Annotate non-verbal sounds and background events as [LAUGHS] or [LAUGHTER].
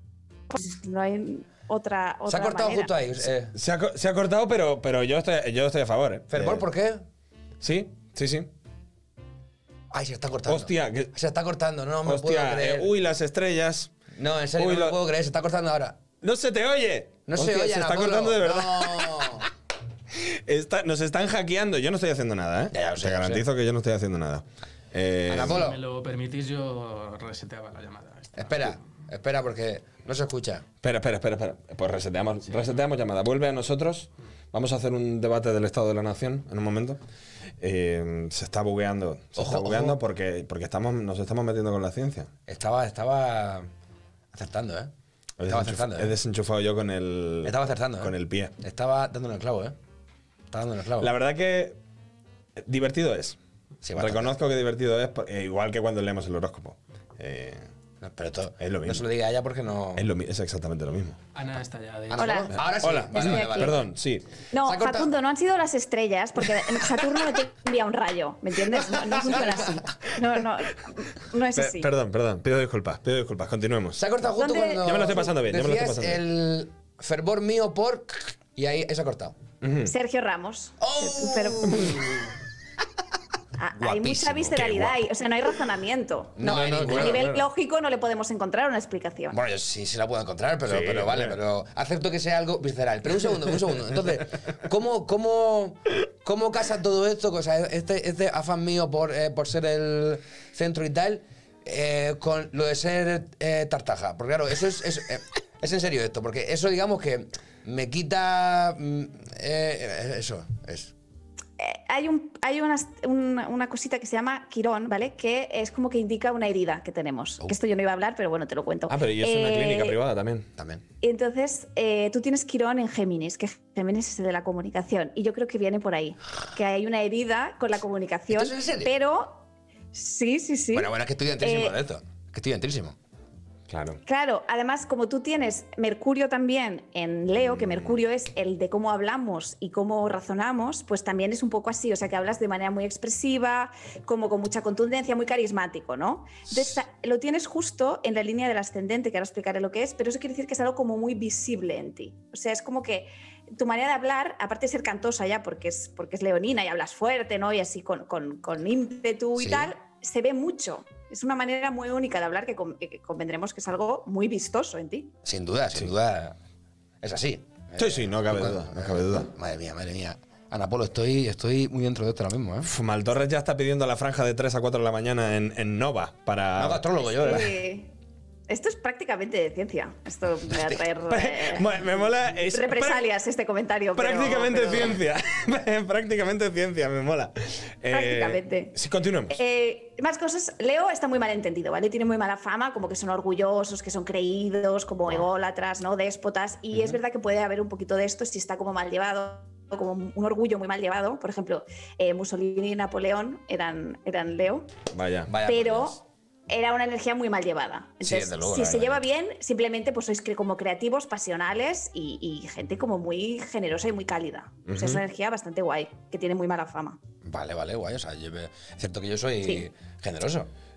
pues, no hay otra, otra manera. eh, Se, se ha, co- se ha cortado, pero, pero yo, estoy, yo estoy a favor. ¿eh? ¿Fervor Eh, por qué? Sí, sí, sí. Ay, se está cortando. Hostia, que- Se está cortando, no me Hostia, puedo creer. eh, uy, las estrellas. no, en serio, uy, no me lo- puedo creer, se está cortando ahora. ¡No se te oye! No Hostia, se oye, Se está Ana Polo. cortando de verdad. No. [LAUGHS] Está- nos están hackeando. Yo no estoy haciendo nada, ¿eh? Te garantizo que yo no estoy haciendo nada. Eh, Si me lo permitís, yo reseteaba la llamada. Espera, espera, porque no se escucha. Espera, espera, espera, espera. Pues reseteamos, reseteamos llamada. Vuelve a nosotros. Vamos a hacer un debate del Estado de la Nación en un momento. Eh, se está bugueando. Se está bugueando porque, porque estamos, nos estamos metiendo con la ciencia. Estaba, estaba acertando, ¿eh? He desenchuf- Estaba acertando, He ¿eh? desenchufado yo con el. Estaba acertando, ¿eh? Con el pie. Estaba dando el clavo, ¿eh? Estaba dando el clavo. La verdad que eh, divertido es. bastante. Reconozco que divertido es, por- eh, igual que cuando leemos el horóscopo. Eh, pero es lo mismo. no se lo diga a ella porque no. Es, lo mi- es exactamente lo mismo. Ana está ya de Ana, Hola. ¿no? Ahora sí, Hola, estoy vale, aquí. perdón, sí. No, Se ha cortado. Facundo, no han sido las estrellas, porque Saturno [LAUGHS] no te envía un rayo, ¿me entiendes? No, no funciona así. No, no, no es Pe- así. Perdón, perdón, pido disculpas, pido disculpas, continuemos. Se ha cortado justo ¿Dónde- cuando. Ya me lo estoy pasando bien, ya me lo estoy decías pasando el fervor mío por. Y ahí eso ha cortado. ¡Oh! Ujú. Sergio Ramos. Pero- Ah, hay Guapísimo, mucha qué visceralidad, guapo. ahí, o sea, no hay razonamiento. No, eh, no, no, a claro, nivel claro. lógico no le podemos encontrar una explicación. Bueno, yo sí, sí la puedo encontrar, pero, Sí, pero vale, hombre. pero acepto que sea algo visceral. Pero un segundo, un segundo. Entonces, ¿cómo, cómo, cómo casa todo esto? O sea, este, este afán mío por, eh, por ser el centro y tal, eh, con lo de ser eh, tartaja. Porque claro, eso es, es, eh, es en serio esto, porque eso digamos que me quita... mm, eh, eso, es. Eh, hay un, hay una, una- una cosita que se llama quirón, ¿vale? Que es como que indica una herida que tenemos. Que esto yo no iba a hablar, pero bueno, te lo cuento. Oh. Ah, pero y es una Eh, clínica privada también. También. Entonces, eh, tú tienes Quirón en Géminis, que Géminis es el de la comunicación, y yo creo que viene por ahí, que hay una herida con la comunicación, ¿Esto es en serio? pero sí, sí, sí. Bueno, bueno, es que estoy dentrísimo Eh, de esto. Que estoy dentrísimo. Claro. Claro, además como tú tienes Mercurio también en Leo, que Mercurio es el de cómo hablamos y cómo razonamos, pues también es un poco así, o sea que hablas de manera muy expresiva, como con mucha contundencia, muy carismático, ¿no? Entonces a- lo tienes justo en la línea del ascendente, que ahora explicaré lo que es, pero eso quiere decir que es algo como muy visible en ti. O sea, es como que tu manera de hablar, aparte de ser cantosa ya, porque es, porque es leonina y hablas fuerte, ¿no? Y así con, con, con ímpetu y Sí. tal, se ve mucho. Es una manera muy única de hablar que, con- que convendremos que es algo muy vistoso en ti. Sin duda, sin duda. Es así. Sí, sí, no cabe duda, no cabe duda. Madre mía, madre mía. Ana Polo, estoy, estoy muy dentro de esto ahora mismo, ¿eh? Uf, Maltorres ya está pidiendo la franja de 3 a 4 de la mañana en, en Nova para. No, astrólogo yo, Ah. ¿verdad? Sí. Esto es prácticamente de ciencia. Esto me va a traer eh, [LAUGHS] Bueno, Me mola. Es represalias este comentario. pero- prácticamente pero- ciencia. [LAUGHS] prácticamente ciencia, me mola. Eh, Prácticamente. sí, continuemos. Eh, más cosas. Leo está muy mal entendido, ¿vale? Tiene muy mala fama, como que son orgullosos, que son creídos, como ególatras, ¿no? Déspotas. Y es verdad que puede haber un poquito de esto si está como mal llevado como un orgullo muy mal llevado, por ejemplo, eh, Mussolini y Napoleón eran, eran Leo, Ah, Vaya. pero era una energía muy mal llevada. Sí, Entonces, desde luego, si la se verdad. lleva bien, simplemente pues sois cre- como creativos, pasionales y, y gente como muy generosa y muy cálida. O sea, Ujú. es una energía bastante guay, que tiene muy mala fama. Vale, vale, guay. O sea, yo, eh, es cierto que yo soy Sí. generoso.